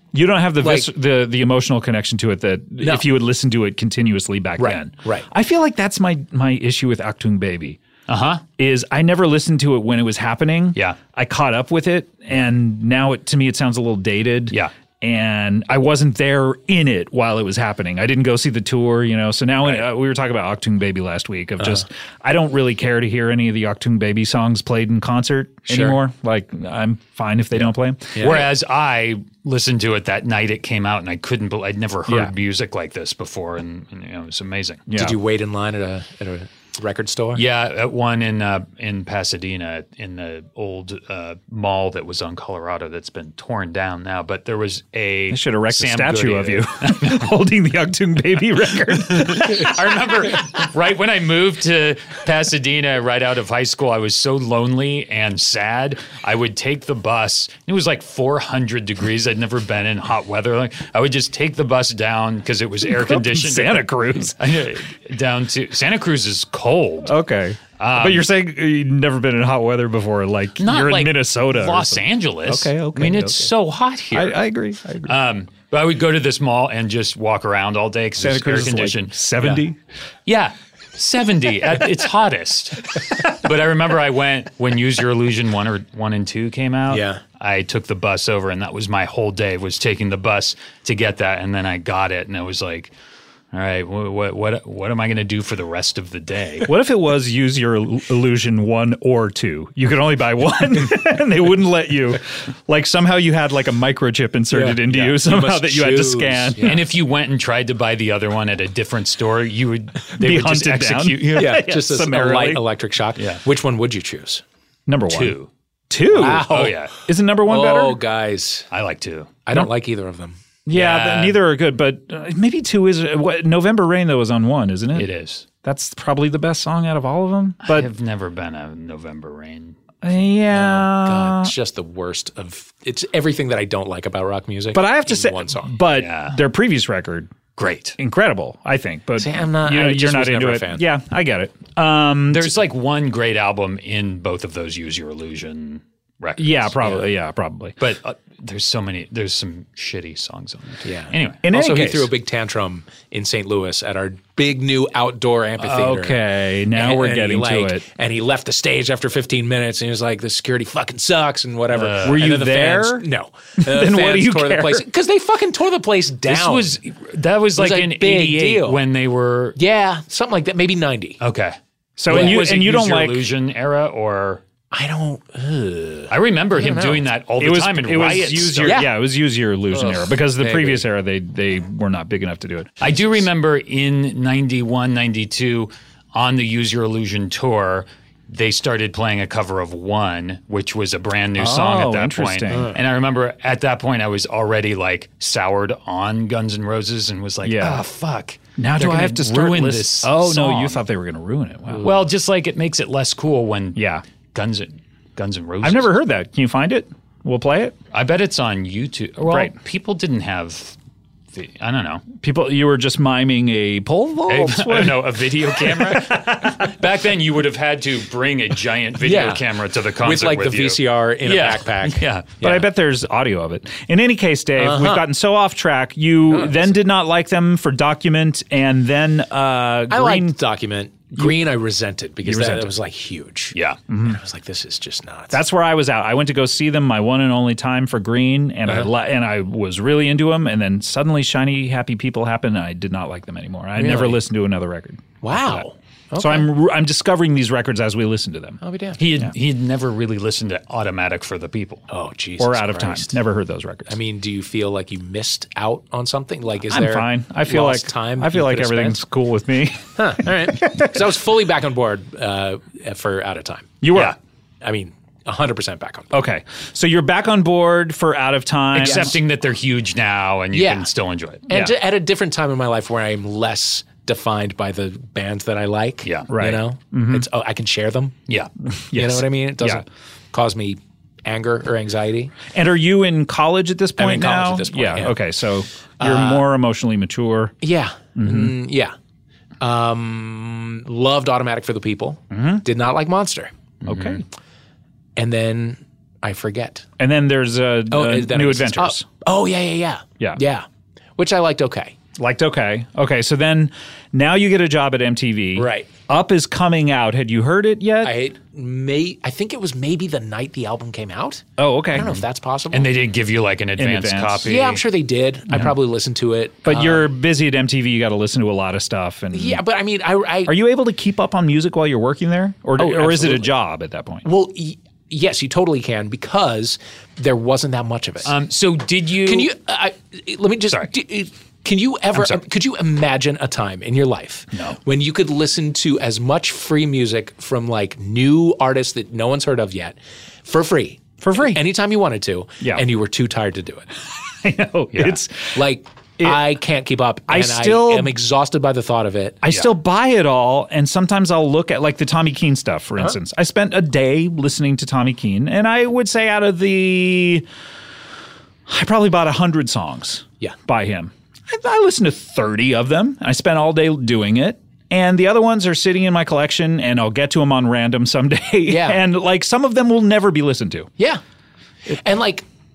You don't have the vis- Like- the the emotional connection to it that if you would listen to it continuously back Right, then. right. I feel like that's my my issue with Actung Baby. Uh-huh. Is I never listened to it when it was happening. Yeah. I caught up with it, and now it to me it sounds a little dated. Yeah. And I wasn't there in it while it was happening. I didn't go see the tour, you know. So now uh, we were talking about Octung Baby last week. Of just, I don't really care to hear any of the Octung Baby songs played in concert anymore. Like, I'm fine if they don't play 'em. Whereas I listened to it that night it came out and I couldn't bel I'd never heard Yeah. music like this before and, and, you know it was amazing. Yeah. did you wait in line at a at a record store? Yeah, at one in uh, in Pasadena, in the old uh, mall that was on Colorado, that's been torn down now. But there was a I should erect a Sam statue Goody of there. you holding the Octung Baby record. I remember right when I moved to Pasadena, right out of high school, I was so lonely and sad. I would take the bus. It was like 400 degrees. I'd never been in hot weather. Like I would just take the bus down because it was air conditioned. Santa Cruz. I know, down to Santa Cruz is cold. Um, Okay. but you're saying you've never been in hot weather before, like Not you're in like Minnesota. or Los something. Angeles. Okay, I mean, okay, it's okay. so hot here. I, I agree. I agree. Um, but I would go to this mall and just walk around all day because Santa it's air Cruz is conditioned. like 70. yeah. 70 at its hottest. But I remember I went when Use Your Illusion 1 or 1 and 2 came out. Yeah. I took the bus over and that was my whole day was taking the bus to get that and then I got it and I was like all right, what what what, what am I going to do for the rest of the day? What if it was use your il- illusion one or two? You could only buy one, and they wouldn't let you. Like somehow you had like a microchip inserted Yeah, into yeah. you You somehow must that you had to choose. scan. Yeah. And if you went and tried to buy the other one at a different store, you would they Be would just hunted down. execute you. Yeah, Yeah, just as a summarily. light electric shock. Yeah. Which one would you choose? Number one, Two. two. Oh yeah, Isn't number one Oh, better? guys, I like two. I don't like either of them. Yeah, but yeah. neither are good, but uh, maybe two is. What, November Rain though is on one, isn't it? It is. That's probably the best song out of all of them. But uh, I've never been a November rain. yeah, Oh, God, it's just the worst of. It's everything that I don't like about rock music. but I have to in say, one song. but Yeah. their previous record Great. incredible, I think. But See, I'm not- You, I are just not was into never a it. fan. Yeah, I get it. Um, There's like one great album in both of those Use Your Illusion records. yeah, probably. Yeah, probably. But uh, there's so many, there's some shitty songs on it. Yeah. Anyway. In also, any he case- threw a big tantrum in St. Louis at our big new outdoor amphitheater. Okay, now And- we're and he, getting like- to it. And he left the stage after 15 minutes, and he was like, "The security fucking sucks," and whatever. Uh, Were And you then the fans- there? no. And the Then what do fans you tore care? The place because they fucking tore the place down. This was, that was like a in big 88 deal. when they were. yeah, something like that. Maybe 90. Uh, Okay. So and you was it and you Use don't Your like Illusion era or. I don't. Ugh. I remember him doing that all the it was time in it was riots. use your, yeah. Yeah. it was use your illusion era because the I previous era they they were not big enough to do it. I do remember in 91, 92, on the Use Your Illusion tour, they started playing a cover of One, which was a brand new song Oh, at that interesting. point. And I remember at that point, I was already like soured on Guns N' Roses and was like, Yeah. ah, fuck. Now They're do I gonna have to start ruin list- this? Oh no, song." you thought they were going to ruin it. Wow. Well, just like it makes it less cool when Yeah. Guns and Guns and Roses. I've never heard that. Can you find it? We'll play it. I bet it's on YouTube. Well, Right. people didn't have. The, I don't know. People, you were just miming a pole I vault. don't know, a video camera. Back then, you would have had to bring a giant video Yeah. camera to the concert With like the you. VCR in Yeah. a backpack. Yeah. But I bet there's audio of it. In any case, Dave, we've gotten so off track. You then did not like them for Document, and then uh, I Green. liked Document. Green, I resented because that, resented. Mm-hmm. was like huge. Yeah. And I was like, this is just not. That's where I was at. I went to go see them, my one and only time for Green, and I Uh-huh. li- and I was really into them. And then suddenly, Shiny Happy People happened, and I did not like them anymore. I never Really? listened to another record. wow. So I'm I'm discovering these records as we listen to them. I'll be damned. He had, he had never really listened to Automatic for the People. oh, Jesus. Or out of Christ. time. Never heard those records. I mean, do you feel like you missed out on something? Like, is I'm there fine. I feel like lost time? I feel you like could've everything's spent? cool with me. Huh, all right. Because I was fully back on board uh, for out of time. You were. Yeah. I mean, hundred percent back on. board. Okay, so you're back on board for Out of Time. Accepting that they're huge now and you Yeah. can still enjoy it. And to, at a different time in my life where I'm less defined by the bands that I like. Yeah. You Right. Mm-hmm. know, it's oh, I can share them. yeah. You know what I mean? It doesn't Yeah. cause me anger or anxiety. And are you in college at this point in now? college at this point, Yeah. yeah. Uh, Okay. So you're more emotionally mature. Yeah. Mm-hmm. Mm, yeah. Um, loved Automatic for the People. Mm-hmm. Did not like Monster. Okay. And then I forget. Oh, And then there's uh, uh, and then New it was- Adventures. Oh, oh, yeah, yeah, yeah. Yeah. Yeah. Which I liked okay. Liked okay. Okay. So then now you get a job at MTV. Right. Up is coming out. Had you heard it yet? I may I think it was maybe the night the album came out. oh, okay. I don't know if that's possible. And they did give you like an advance, advance. copy. yeah, I'm sure they did. I probably listened to it. but you're busy at MTV. You got to listen to a lot of stuff. And Uh, yeah, but I mean, I, I Are you able to keep up on music while you're working there, or Oh, or is it a absolutely. job at that point? well, y- yes, you totally can because there wasn't that much of it. Um, so did you. can you? uh, I, let me just. Sorry. d- can you ever? Could you imagine a time in your life No. when you could listen to as much free music from like new artists that no one's heard of yet for free? For free. anytime you wanted to, Yeah. and you were too tired to do it. No, it's. Like I can't keep up. I and still- I am exhausted by the thought of it. I still buy it all, and sometimes I'll look at like the Tommy Keene stuff, Uh-huh. for instance. I spent a day listening to Tommy Keene, and I would say out of the, I probably bought hundred songs, Yeah. by him. I, I listened to thirty of them. I spent all day doing it, and the other ones are sitting in my collection, and I'll get to them on random someday. Yeah. and like some of them will never be listened to. Yeah. And like